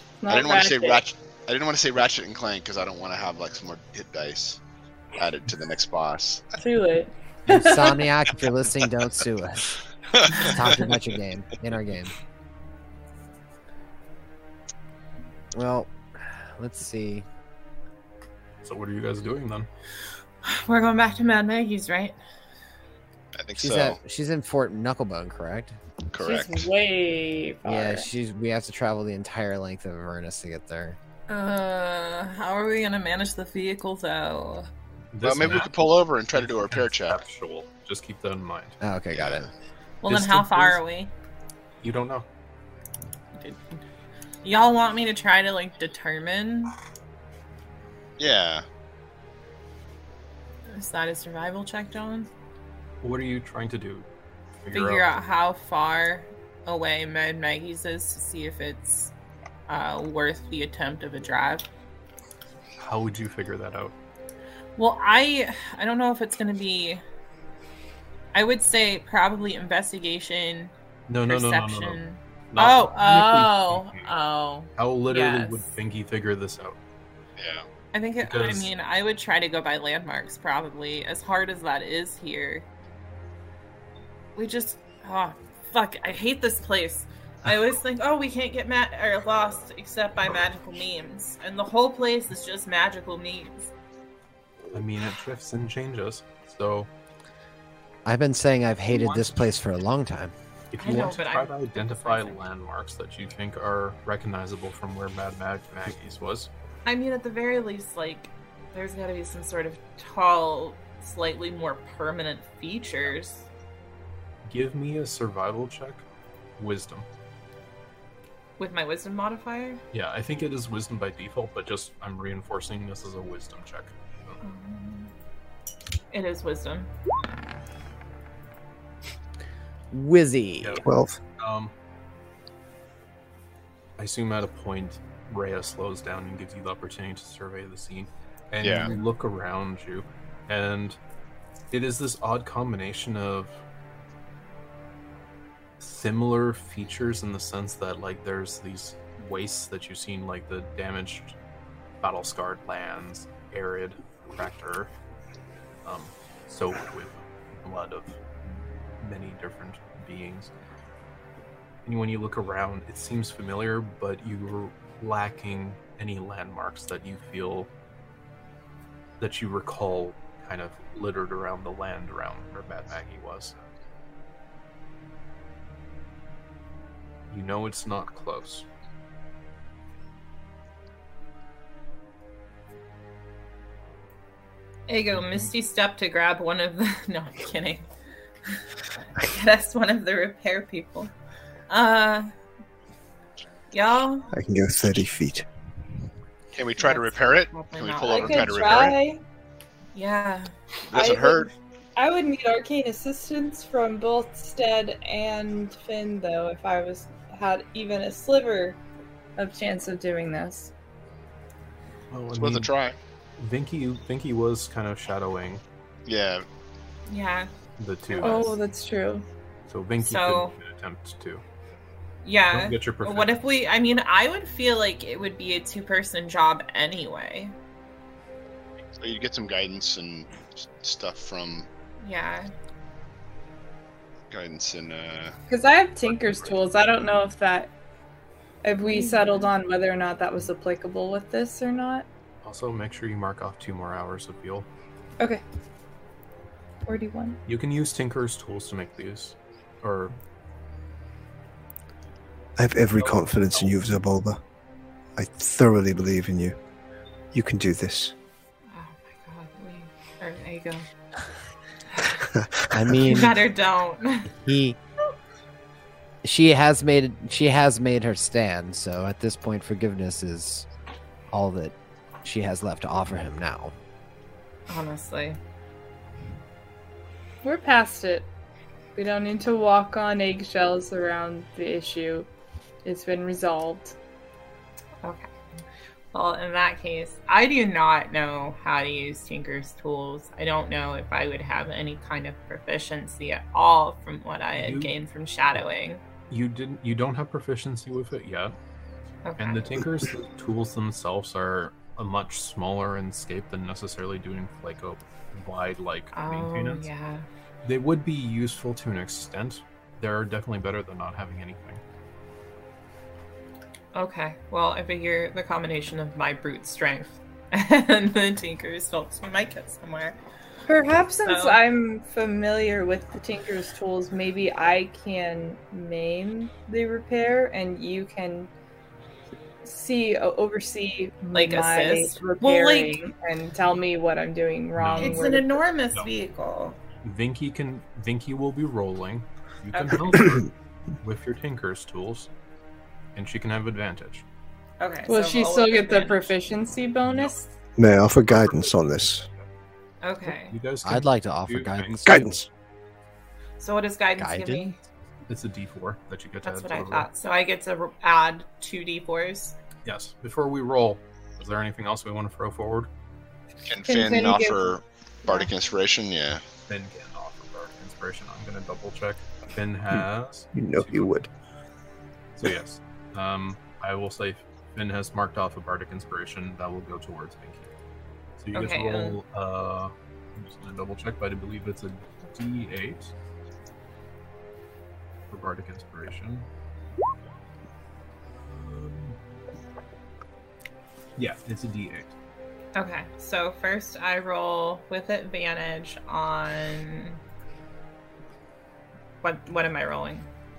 Not I didn't want to say ratchet. Ratchet. I didn't want to say Ratchet and Clank because I don't want to have like some more hit dice added to the next boss. Too late. Insomniac, if you're listening, don't sue us. Talk about your game in our game. Well, let's see. So, what are you guys doing then? We're going back to Mad Maggie's, right? I think She's so. at she's in Fort Knucklebone, correct? Correct. She's way far. Yeah, she's. We have to travel the entire length of Avernus to get there. Uh, how are we gonna manage the vehicle though? Well, This maybe we map could pull over and try to do a is repair check. conceptual. Just keep that in mind. Oh, okay, got it. Well, then how far Distances. are we? You don't know. Y'all want me to try to like determine Yeah. is that a survival check, John? What are you trying to do? Figure out how far away Mad Maggie's is to see if it's uh, worth the attempt of a drive. How would you figure that out? Well, I I don't know if it's gonna be. I would say probably investigation, No, no, no, no, no, perception. no. Oh, Not oh, technically speaking. oh. How literally would yes. Fingy figure this out? Yeah. I think it, I Because- mean I would try to go by landmarks probably as hard as that is here. We just oh fuck I hate this place. I always think oh we can't get ma- or lost except by magical memes and the whole place is just magical memes. I mean, it drifts and changes. So, I've been saying I've hated this place for a long time. if I you know, want to but try I- to identify landmarks that you think are recognizable from where Mad Mag Maggie's was, I mean, at the very least, like, there's got to be some sort of tall, slightly more permanent features. give me a survival check. Wisdom. With my wisdom modifier? Yeah, I think it is wisdom by default, but just I'm reinforcing this as a wisdom check. Um, It is wisdom. Wizzy. Yep. Twelve. Um, I assume at a point, Rhea slows down and gives you the opportunity to survey the scene, and Yeah. you look around you, and it is this odd combination of similar features in the sense that like there's these wastes that you've seen, like the damaged, battle scarred lands, arid, cracked earth, um, soaked with blood of many different beings. And when you look around, it seems familiar, but you're lacking any landmarks that you feel that you recall kind of littered around the land around where Mad Maggie was. You know it's not close. Ego, Misty stepped to grab one of the. No, I'm kidding. That's one of the repair people. Uh. Y'all? I can go thirty feet. Can we try to That's repair it? probably Can we not pull I over right. and try could to repair it? try. Yeah. It doesn't I hurt. I would need arcane assistance from both Stead and Finn, though, if I was had even a sliver of chance of doing this. Well, It's I worth a mean, try. Vinky, Vinky was kind of shadowing Yeah. Yeah. the two. Oh, guys. that's true. so Vinky So- could attempt to. Yeah. Don't get your Well, perfect. what if we? I mean, I would feel like it would be a two-person job anyway. So you get some guidance and s- stuff from Yeah. guidance and uh Because I have Tinker's tools. I don't know if that if we settled on whether or not that was applicable with this or not. Also, make sure you mark off two more hours of fuel. Okay. Forty-one. You can use Tinker's tools to make these, or I have every confidence in you, Zaboba. I thoroughly believe in you. You can do this. Oh my god. We. Or, there you go. I mean, Better don't. he she has made she has made her stand so at this point forgiveness is all that she has left to offer him now Honestly. We're past it. We don't need to walk on eggshells around the issue. It's been resolved. Okay. Well, in that case, I do not know how to use Tinker's tools. I don't know if I would have any kind of proficiency at all from what I had You- gained from shadowing. you didn't. You don't have proficiency with it yet. Okay. And the Tinker's tools themselves are a much smaller in scape than necessarily doing like a wide like oh, maintenance. yeah. They would be useful to an extent. They're definitely better than not having anything. Okay. Well, I figure the combination of my brute strength and the Tinker's helps when I get somewhere. Perhaps since So- I'm familiar with the Tinker's tools, maybe I can name the repair and you can see o- oversee Like my assist? Well, like- repairing and tell me what I'm doing wrong. It's It's Um, where an to- enormous No. vehicle. Vinky can Vinky will be rolling. You can Okay. help her with your Tinker's tools, and she can have advantage. Okay. Will so she roll still with get the advantage. proficiency bonus? May I offer guidance on this? Okay. You guys. Can, i'd like to offer do guidance things. Guidance. So what does guidance, give me? Guidance? It's a D4 that you get to That's add what to I a roll. thought. So I get to r- add two d4s. Yes. Before we roll, is there anything else we want to throw forward? can Finn Finn, give- offer Bardic Inspiration, yeah. Finn can offer Bardic Inspiration. I'm going to double check. Finn has. You know you would. So yes, um, I will say Finn has marked off a bardic inspiration that will go towards Vinky. So you get Okay, to um, roll. Uh, I'm just gonna double check, but I believe it's a D8 for bardic inspiration. Um, yeah, it's a D8. Okay. So first I roll with advantage on what what am I rolling?